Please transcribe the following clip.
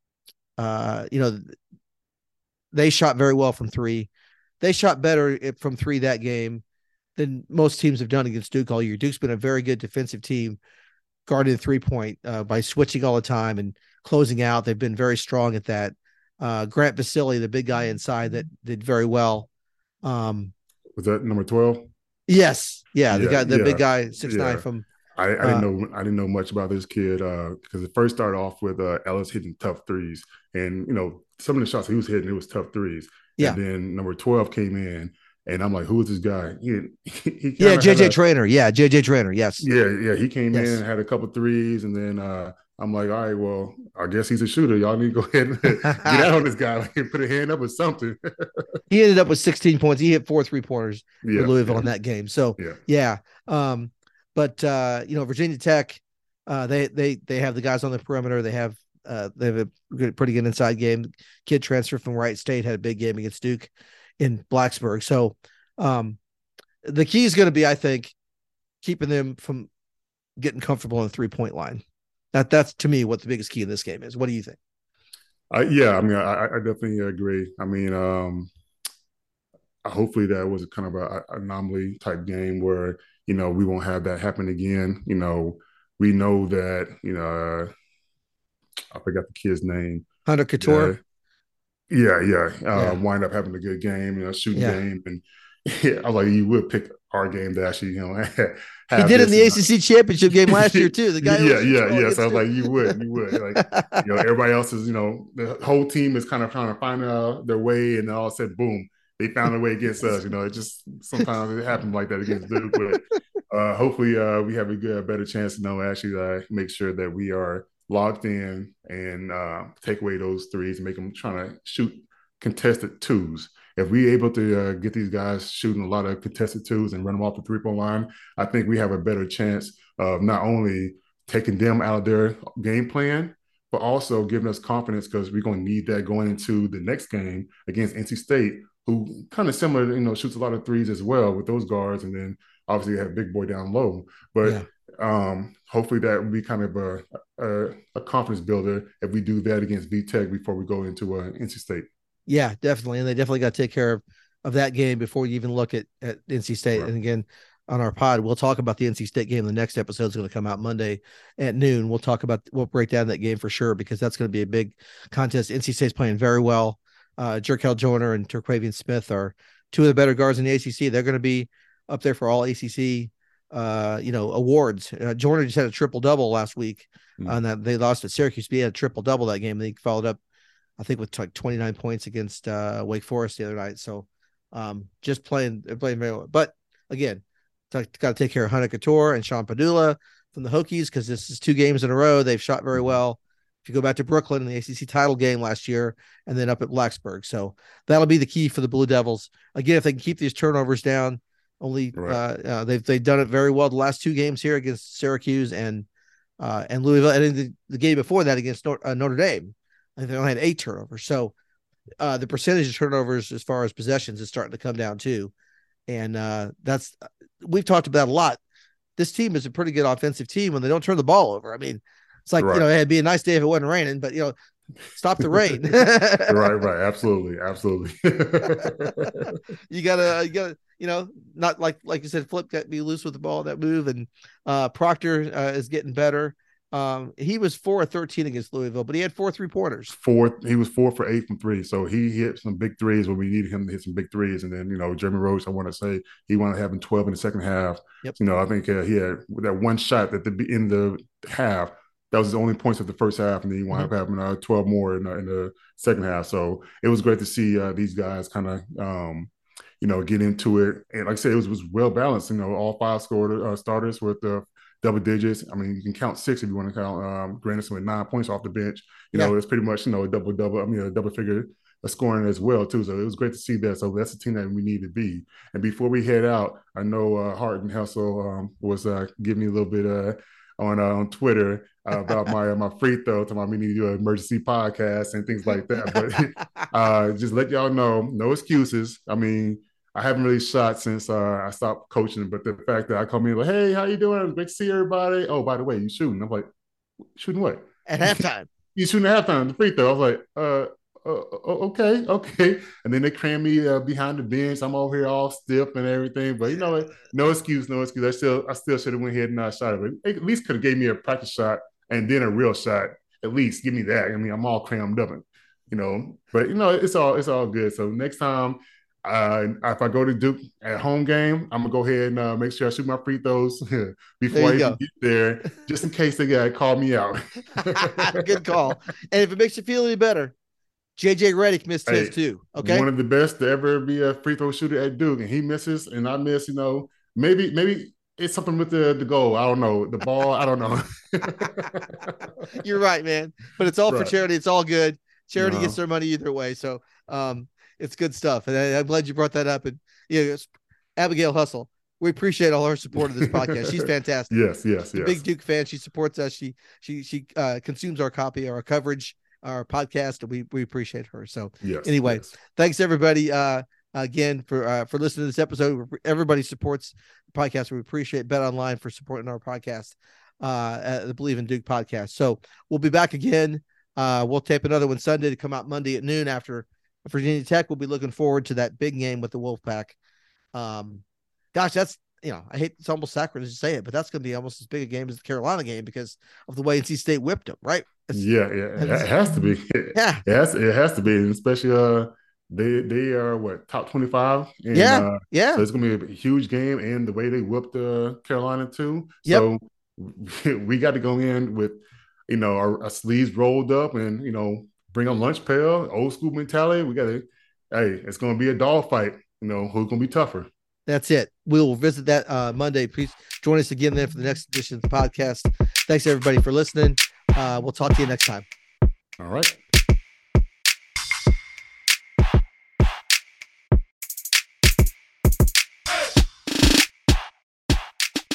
uh, you know they shot very well from three. They shot better from three that game than most teams have done against Duke all year. Duke's been a very good defensive team, guarding the three point uh, by switching all the time and closing out. They've been very strong at that. Uh, Grant Basile, the big guy inside, that did very well. Um, was that number twelve? Yes, yeah, the guy, the yeah. big guy, six yeah. nine from. I, I didn't uh, know I didn't know much about this kid because uh, it first started off with uh, Ellis hitting tough threes, and you know some of the shots he was hitting it was tough threes. Yeah. And then number twelve came in, and I'm like, who is this guy? He, he yeah, JJ a, Traynor. Yeah, JJ Traynor. Yes. Yeah, yeah. He came yes. in, had a couple threes, and then uh, I'm like, all right, well, I guess he's a shooter. Y'all need to go ahead and get out on this guy like, and put a hand up or something. he ended up with 16 points. He hit four three pointers yeah, for Louisville yeah. in that game. So yeah, yeah. Um, but uh, you know, Virginia Tech, uh, they they they have the guys on the perimeter. They have uh, they have a pretty good inside game. Kid transfer from Wright State had a big game against Duke in Blacksburg. So um, the key is going to be, I think, keeping them from getting comfortable on the three point line. That that's to me what the biggest key in this game is. What do you think? Uh, yeah, I mean, I, I, definitely agree. I mean, um, hopefully that was kind of a, anomaly type game where you know we won't have that happen again. You know, we know that you know uh, I forgot the kid's name. Hunter Cattoor. Yeah, yeah. Uh, yeah. Wind up having a good game, you know, shooting yeah. game, and yeah, I was like, you would pick our game to actually, you know, he did in the ACC championship game last year too. The guy, yeah, yeah, yeah. So I was like, you would, you would, like, you know, everybody else is, you know, the whole team is kind of trying to find uh, their way, and then all said, boom, they found a way against us. You know, it just sometimes it happens like that against Duke, but uh, hopefully uh, we have a good, a better chance to know actually uh, make sure that we are locked in and uh, take away those threes and make them trying to shoot contested twos if we able to uh, get these guys shooting a lot of contested twos and run them off the three point line, I think we have a better chance of not only taking them out of their game plan, but also giving us confidence because we're going to need that going into the next game against NC State, who kind of similar, you know, shoots a lot of threes as well with those guards, and then obviously have big boy down low. But yeah. Um, hopefully that will be kind of a, a, a confidence builder if we do that against VTech before we go into uh, NC State. Yeah, definitely, and they definitely got to take care of of that game before you even look at at NC State. Right. And again, on our pod, we'll talk about the NC State game. The next episode is going to come out Monday at noon. We'll talk about we'll break down that game for sure because that's going to be a big contest. NC State's playing very well. Uh, Jarkel Joiner and Terquavion Smith are two of the better guards in the ACC. They're going to be up there for all ACC, uh, you know, awards. Uh, Joiner just had a triple double last week, mm-hmm. and that they lost at Syracuse. But he had a triple double that game. They followed up I think with like 29 points against uh, Wake Forest the other night. So um, just playing, playing very well. But again, got to take care of Hunter Cattoor and Sean Pedulla from the Hokies because this is two games in a row. They've shot very well. If you go back to Brooklyn in the ACC title game last year, and then up at Blacksburg, so that'll be the key for the Blue Devils. Again, if they can keep these turnovers down, only right. uh, uh, they've they've done it very well the last two games here against Syracuse and uh, and Louisville, and in the, the game before that against Notre, uh, Notre Dame they only had eight turnovers. So uh, the percentage of turnovers as far as possessions is starting to come down too. And uh, that's we've talked about a lot. This team is a pretty good offensive team when they don't turn the ball over. I mean, it's like right. you know, it'd be a nice day if it wasn't raining, but you know, stop the rain. right, right, absolutely, absolutely. you gotta, you gotta, you know, not like like you said, Flip got be loose with the ball that move, and uh, Proctor uh, is getting better. Um, he was four of 13 against Louisville, but he had four three pointers. Four, he was four for eight from three. So he hit some big threes when we needed him to hit some big threes. And then, you know, Jeremy Roach, I want to say he wanted to have him 12 in the second half. Yep. You know, I think uh, he had that one shot at the in the half. That was his only points of the first half, and then he wound mm-hmm. up having uh, 12 more in, uh, in, the second half. So it was great to see uh, these guys kind of, um, you know, get into it. And like I said, it was, was well balanced. You know, all five scored uh, starters with the double digits. I mean, you can count six if you want to count um, Grandison with nine points off the bench. You yeah. know, it's pretty much you know a double double. I mean, a double figure scoring as well too. So it was great to see that. So that's the team that we need to be. And before we head out, I know uh, Hart and Hessel um, was uh, giving me a little bit uh, on uh, on Twitter uh, about my uh, my free throw. To my need to do an emergency podcast and things like that. But uh, just let y'all know, no excuses. I mean, I haven't really shot since uh, I stopped coaching, but the fact that I come in like, "Hey, how you doing? Great to see everybody." Oh, by the way, you shooting? I'm like, shooting what? At halftime. you shooting at halftime? The free throw. I was like, uh, uh, okay, okay. And then they cram me uh, behind the bench. I'm over here all stiff and everything. But you know what? No excuse, no excuse. I still, I still should have went ahead and uh, shot it. But at least could have gave me a practice shot and then a real shot. At least give me that. I mean, I'm all crammed up, and, you know. But you know, it's all, it's all good. So next time, uh, if I go to Duke at home game, I'm gonna go ahead and uh, make sure I shoot my free throws before I even get there, just in case they got call me out. Good call. And if it makes you feel any better, JJ Redick missed hey, his too. Okay, one of the best to ever be a free throw shooter at Duke, and he misses, and I miss. You know, maybe maybe it's something with the the goal. I don't know the ball. I don't know. You're right, man. But it's all right. for charity. It's all good. Charity no. gets their money either way. So um, it's good stuff. And I, am glad you brought that up. And yeah, Abigail Hustle. We appreciate all her support of this podcast. She's fantastic. yes, yes, yes. Big Duke fan. She supports us. She she she uh, consumes our copy, our coverage our podcast, and we we appreciate her. So yes, anyway, yes. thanks everybody uh, again for uh, for listening to this episode. Everybody supports podcast. We appreciate Bet Online for supporting our podcast, uh, the Bleav in Duke podcast. So we'll be back again. Uh, we'll tape another one Sunday to come out Monday at noon after Virginia Tech. We'll be looking forward to that big game with the Wolfpack. Um, gosh, that's you know, I hate it's almost sacrilegious to say it, but that's going to be almost as big a game as the Carolina game because of the way NC State whipped them, right? It's, yeah, yeah, it has to be. Yeah, it has, it has to be, and especially uh, they they are what top twenty five. Yeah, uh, yeah. So it's going to be a huge game, and the way they whipped uh, Carolina too. So we got to go in with you know our, our sleeves rolled up, and you know bring a lunch pail, old school mentality. We got to, hey, it's going to be a dog fight. You know who's going to be tougher. That's it. We'll visit that uh, Monday. Please join us again then for the next edition of the podcast. Thanks everybody for listening. Uh, we'll talk to you next time. All right.